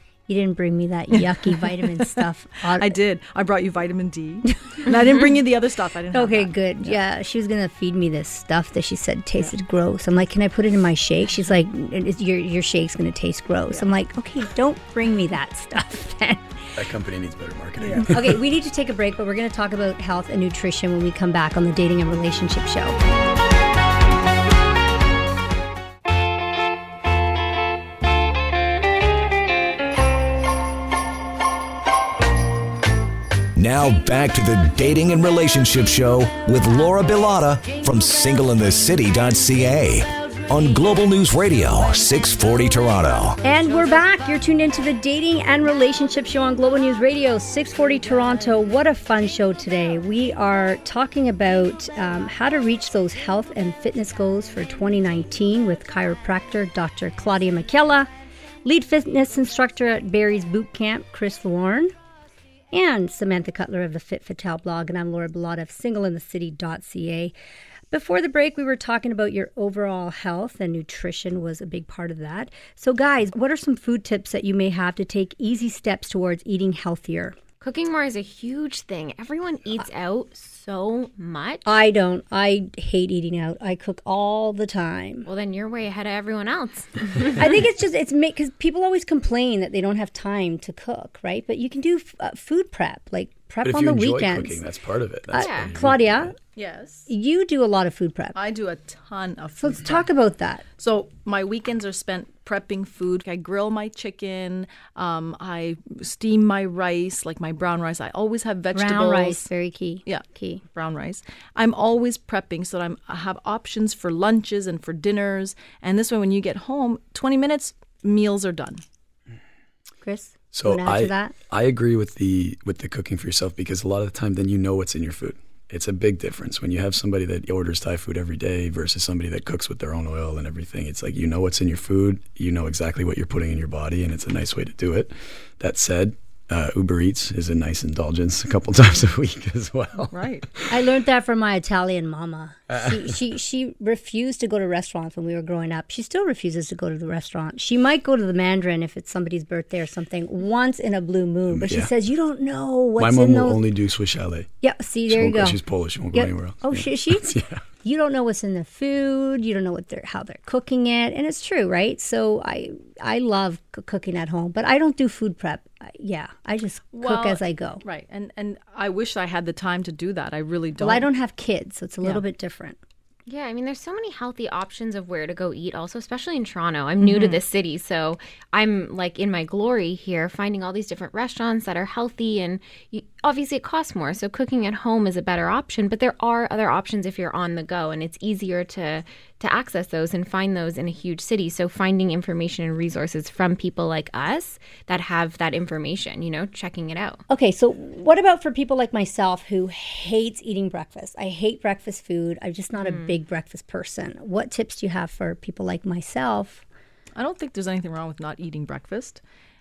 You didn't bring me that yucky vitamin stuff. I did. I brought you vitamin D. and I didn't bring you the other stuff. I didn't Okay, that. good. Yeah. she was gonna feed me this stuff that she said tasted gross. I'm like, can I put it in my shake? She's like, your your shake's gonna taste gross. I'm like, okay, don't bring me that stuff. Then. That company needs better marketing. okay, we need to take a break, but we're gonna talk about health and nutrition when we come back on the Dating and Relationship Show. Now back to the Dating and Relationship Show with Laura Bilotta from singleinthecity.ca on Global News Radio 640 Toronto. And we're back. You're tuned into the Dating and Relationship Show on Global News Radio 640 Toronto. What a fun show today. We are talking about um, how to reach those health and fitness goals for 2019 with chiropractor Dr. Claudia Machiella, lead fitness instructor at Barry's Boot Camp, Chris Lorne, and Samantha Cutler of the Fit Fatale blog. And I'm Laura Bilotta of singleinthecity.ca. Before the break, we were talking about your overall health, and nutrition was a big part of that. So, guys, what are some food tips that you may have to take easy steps towards eating healthier? Cooking more is a huge thing. Everyone eats out so much. I don't. I hate eating out. I cook all the time. well, then you're way ahead of everyone else. I think it's just it's because people always complain that they don't have time to cook, right? But you can do f- uh, food prep, like prep But if on you the enjoy weekends. cooking, that's part of it. That's Uh, part of your- Claudia, Yes. you do a lot of food prep. I do a ton of So food. let's talk about that. So my weekends are spent prepping food. I grill my chicken. Um, I steam my rice, like my brown rice. I always have vegetables. Brown rice, very key. Yeah, key. brown rice. I'm always prepping so that I'm, I have options for lunches and for dinners. And this way, when you get home, 20 minutes, meals are done. Chris, So you wanna add I that? I agree with the with the cooking for yourself because a lot of the time then you know what's in your food. It's a big difference when you have somebody that orders Thai food every day versus somebody that cooks with their own oil and everything. It's like you know what's in your food, you know exactly what you're putting in your body, and it's a nice way to do it. That said, uh, Uber Eats is a nice indulgence a couple times a week as well. Right. I learned that from my Italian mama. Uh. She, she she refused to go to restaurants when we were growing up. She still refuses to go to the restaurant. She might go to the Mandarin if it's somebody's birthday or something once in a blue moon, but she says you don't know what's My mom in will only do Swiss chalet. yeah, see She there you won't go- go. She's Polish. She won't Yeah. go anywhere else. Oh, Yeah. she, she? Yeah. You don't know what's in the food. You don't know what they're how they're cooking it, and it's true, right? So I I love c- cooking at home, but I don't do food prep. I- Yeah, I just cook Well, as I go. Right. And and I wish I had the time to do that. I really don't. Well, I don't have kids, so it's a little bit different. Yeah, I mean, there's so many healthy options of where to go eat, also, especially in Toronto. I'm new to mm-hmm. this city, so I'm like in my glory here, finding all these different restaurants that are healthy. And you, obviously, it costs more, so cooking at home is a better option. But there are other options if you're on the go, and it's easier to to access those and find those in a huge city. So finding information and resources from people like us that have that information, you know, checking it out. Okay, so what about for people like myself who hates eating breakfast? I hate breakfast food. I'm just not a mm. big breakfast person. What tips do you have for people like myself? I don't think there's anything wrong with not eating breakfast.